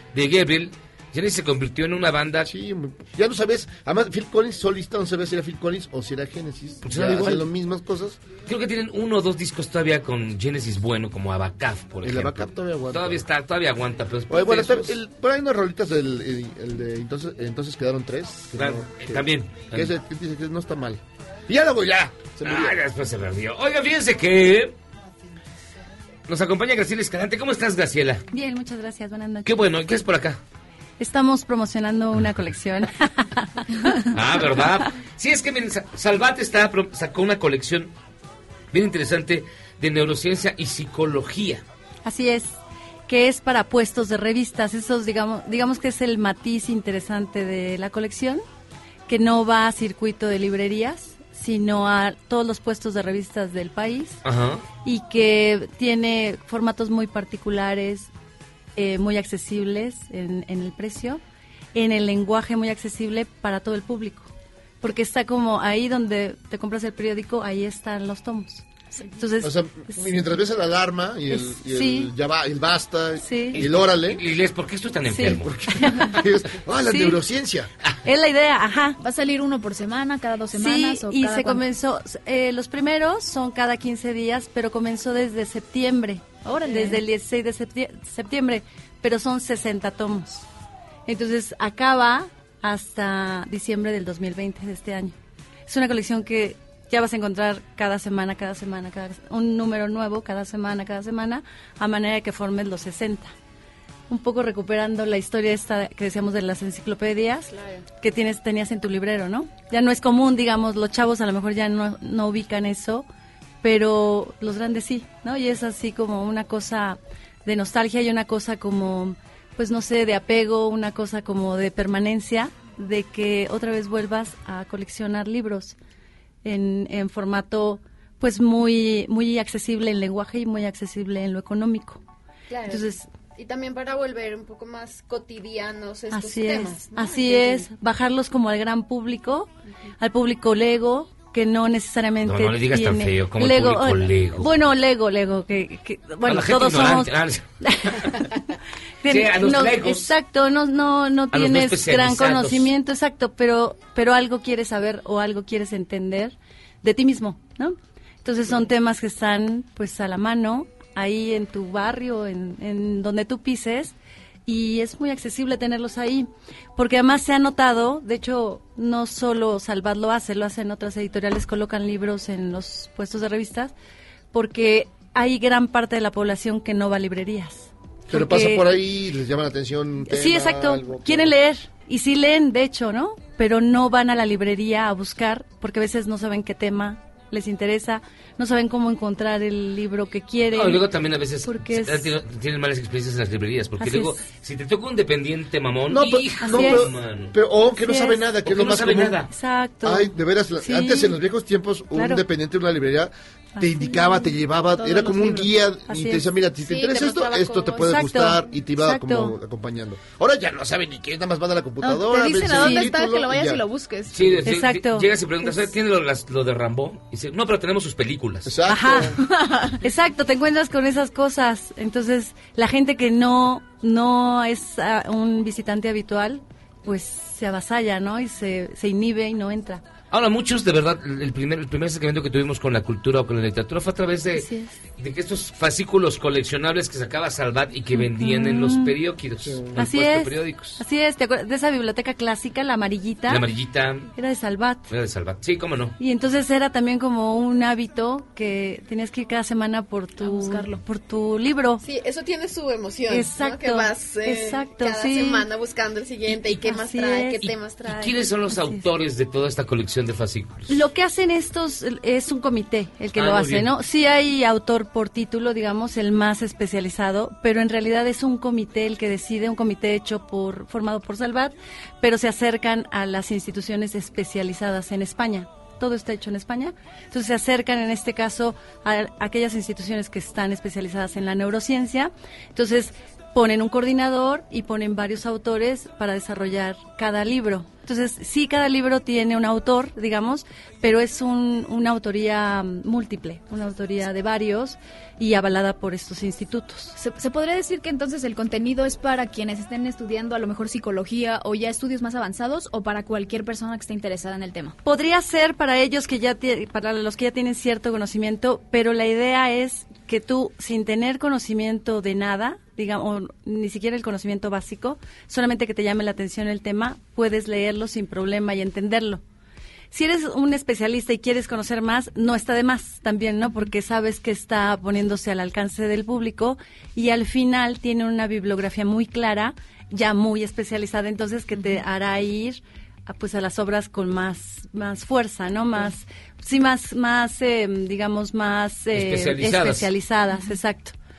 de Gabriel, Genesis se convirtió en una banda... Ya no sabes, además Phil Collins solista no sabes si era Phil Collins o si era Genesis. Pues ya igual. las mismas cosas. Creo que tienen uno o dos discos todavía con Genesis bueno, como Abacaf, por El ejemplo. Abacaf todavía aguanta. Todavía está, todavía aguanta, pero Oye, bueno, esos- el- por ahí hay unas rolitas del el, el de entonces, entonces quedaron tres. que Claro, no- que- también. Que, ese- que dice que no está mal. Y ya luego ya. Se murió. Ah, ya después se perdió. Oiga, fíjense que nos acompaña Graciela Escalante. ¿Cómo estás, Graciela? Bien, muchas gracias. Buenas noches. Qué bueno, ¿qué es por acá? Estamos promocionando una colección. Ah, ¿verdad? Sí, es que miren, Sa- Salvat está, sacó una colección bien interesante de neurociencia y psicología. Así es, que es para puestos de revistas. Esos, digamos, digamos que es el matiz interesante de la colección, que no va a circuito de librerías, sino a todos los puestos de revistas del país Ajá. y que tiene formatos muy particulares, eh, muy accesibles en, en el precio, en el lenguaje muy accesible para todo el público. Porque está como ahí donde te compras el periódico, ahí están los tomos. Entonces, o sea, mientras ves la alarma y el, y el Sí. ya va, el basta Sí. y el órale. Y les, ¿por qué estoy tan Sí. enfermo? es, ah, la Sí. neurociencia. es la idea, ajá. ¿Va a salir uno por semana, cada dos Sí, semanas? o y cada se cuánto? comenzó, eh, los primeros son cada 15 días, pero comenzó desde septiembre, Órale. desde el 16 de septie- septiembre, pero son 60 tomos. Entonces acaba hasta diciembre del 2020 de este año. Es una colección que ya vas a encontrar cada semana, cada semana, cada, un número nuevo cada semana, cada semana, a manera de que formes los 60. Un poco recuperando la historia esta que decíamos de las enciclopedias que tienes tenías en tu librero, ¿no? Ya no es común, digamos, los chavos a lo mejor ya no, no ubican eso, pero los grandes sí, ¿no? Y es así como una cosa de nostalgia y una cosa como, pues no sé, de apego, una cosa como de permanencia, de que otra vez vuelvas a coleccionar libros en, en formato pues muy muy accesible en lenguaje y muy accesible en lo económico. Claro. Entonces, y también para volver un poco más cotidianos estos Así temas. es, ¿no? así es, bajarlos como al gran público, al público Lego, que no necesariamente No, no le digas tan tiene- feo, como el público ay, Lego. Bueno, Lego, Lego, que, que- bueno, a todos somos... Sí, a los no, Legos. Exacto, no, no, no A tienes gran conocimiento, exacto, pero, pero algo quieres saber o algo quieres entender de ti mismo, ¿no? Entonces son temas que están pues a la mano, ahí en tu barrio, en, en donde tú pises, y es muy accesible tenerlos ahí, porque además se ha notado, de hecho, no solo Salvat lo hace, lo hacen otras editoriales, colocan libros en los puestos de revistas, porque hay gran parte de la población que no va a librerías. Pero Porque- pasa por ahí, les llama la atención. Sí, exacto. algo Quieren leer y sí leen, de hecho, ¿no? Pero no van a la librería a buscar porque a veces no saben qué tema les interesa, no saben cómo encontrar el libro que quieren. No, y luego también a veces Porque es- tienen- malas experiencias en las librerías, porque Así luego, es. si te toca un dependiente mamón, No, pero- hijo, no, pero- mano. pero- o que no sabe es. nada, que O es lo que no más sabe común. nada. Exacto. Ay, de veras, Sí. antes en los viejos tiempos, un Claro. dependiente de una librería te indicaba, te llevaba, Todos era como un libros. guía Así y te decía, mira, si te Sí, interesa te esto, esto te puede Exacto, gustar y te iba exacto. como acompañando. Ahora ya no sabe ni qué, nada más van a la computadora. te dicen a dónde está, que lo vayas ya. y lo busques. Sí, de- de- Exacto. Llegas y preguntas, Es- ¿tiene lo, las- lo de Rambo? Y dice, no, pero tenemos sus películas. Exacto. Ajá, exacto, te encuentras con esas cosas. Entonces, la gente que no, no es ah, un visitante habitual, pues se avasalla, ¿no? Y se, se inhibe y no entra. Ahora, muchos, de verdad, el primer, el primer acercamiento que tuvimos con la cultura o con la literatura fue a través de, es. de que estos fascículos coleccionables que sacaba Salvat y que vendían en los periódicos, en Así es. periódicos. Así es, ¿te acuerdas de esa biblioteca clásica, la amarillita? La amarillita Era de Salvat. era de Salvat. Sí, cómo no. Y entonces era también como un hábito que tenías que ir cada semana por tu, por tu libro. Sí, eso tiene su emoción. ¿no? Exacto, Que vas eh, exacto, cada sí. semana buscando el siguiente y, qué más trae, es. qué temas trae. ¿Quiénes son los autores de toda esta colección de fascículos? Lo que hacen estos es un comité el que Ah, lo hace, bien. ¿no? Sí hay autor por título, digamos, el más especializado, pero en realidad es un comité el que decide, un comité hecho por formado por Salvat, pero se acercan a las instituciones especializadas en España. Todo está hecho en España. Entonces se acercan en este caso a aquellas instituciones que están especializadas en la neurociencia. Entonces ponen un coordinador y ponen varios autores para desarrollar cada libro. Entonces, sí, cada libro tiene un autor, digamos, pero es un- una autoría múltiple, una autoría de varios y avalada por estos institutos. ¿Se, se podría decir que entonces el contenido es para quienes estén estudiando a lo mejor psicología o ya estudios más avanzados o para cualquier persona que esté interesada en el tema? Podría ser para ellos que ya para los que ya tienen cierto conocimiento, pero la idea es que tú sin tener conocimiento de nada, digamos, ni siquiera el conocimiento básico, solamente que te llame la atención el tema, puedes leerlo sin problema y entenderlo. Si eres un especialista y quieres conocer más, no está de más también, ¿no? Porque sabes que está poniéndose al alcance del público y al final tiene una bibliografía muy clara ya muy especializada, entonces que te hará ir a, pues a las obras con más más fuerza, ¿no? Más sí más más eh, digamos más eh, Especializadas. especializadas, exacto.